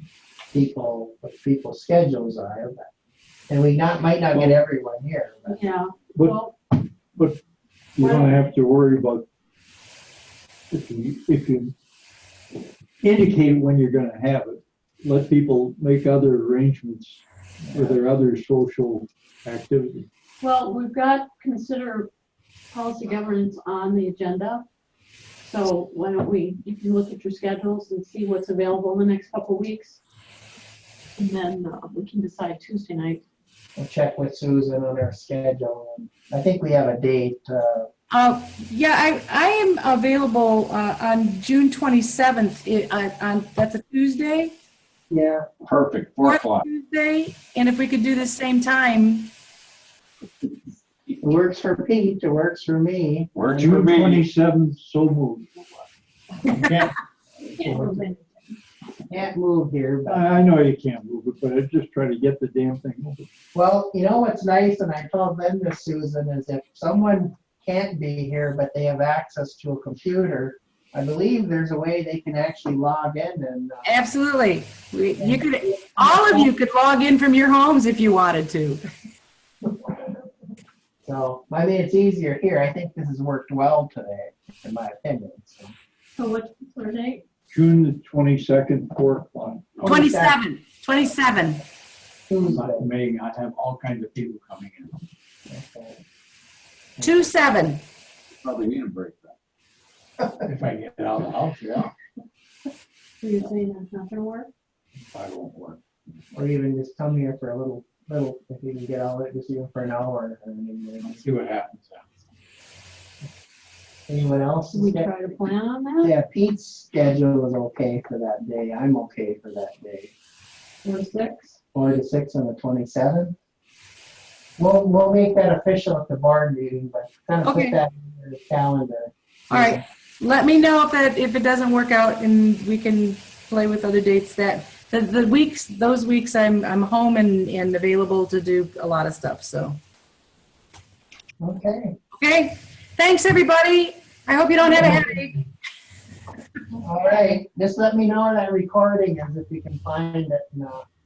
people, what people's schedules are, but, and we not, might not get everyone here, but Yeah, But well, you don't have to worry about if you, if you indicate when you're gonna have it, let people make other arrangements for their other social activities. well, we've got consider policy governance on the agenda. So why don't we, you can look at your schedules and see what's available in the next couple of weeks. And then uh, we can decide Tuesday night. we'll check with Susan on her schedule. And I think we have a date, uh, Uh, yeah, I, I am available, uh, on June twenty-seventh, on, on, that's a Tuesday? yeah, Perfect, four Fourth o'clock. Tuesday, and if we could do the same time, it works for Pete, it works for me. Works for June me. twenty-seventh, so moved. Can't- Can't move here, but, I, I know you can't move it, but I just try to get the damn thing moving. well, you know what's nice, and I told them this, Susan, is if someone can't be here, but they have access to a computer, I believe there's a way they can actually log in and, uh, absolutely. We- You could, all of you could log in from your homes if you wanted to. so, I mean, it's easier here. I think this has worked well today, in my opinion, so. So what, what date? June the twenty-second, four o'clock. Twenty-seven, twenty-seven. Hmm. Tuesday. Not me, I have all kinds of people coming in. okay. Two seven. Probably need a break then. If I get out of the house, yeah, Are you saying that's not gonna work? I won't work. Or even just come here for a little, little, if you can get all it, just even for an hour. or anything. Let's see what happens. Anyone else? Should we try to plan on that? Yeah, Pete's schedule was okay for that day. I'm okay for that day. Or six? Four to six on the twenty-seventh. We'll, we'll make that official at the board meeting, but kind of put Okay. that in the calendar. All right, let me know if that, if it doesn't work out and we can play with other dates that, the, the weeks, those weeks I'm, I'm home and, and available to do a lot of stuff, so. Okay, Okay, thanks, everybody. I hope you don't have a headache. all right. Just let me know that recording is if you can find it. No. All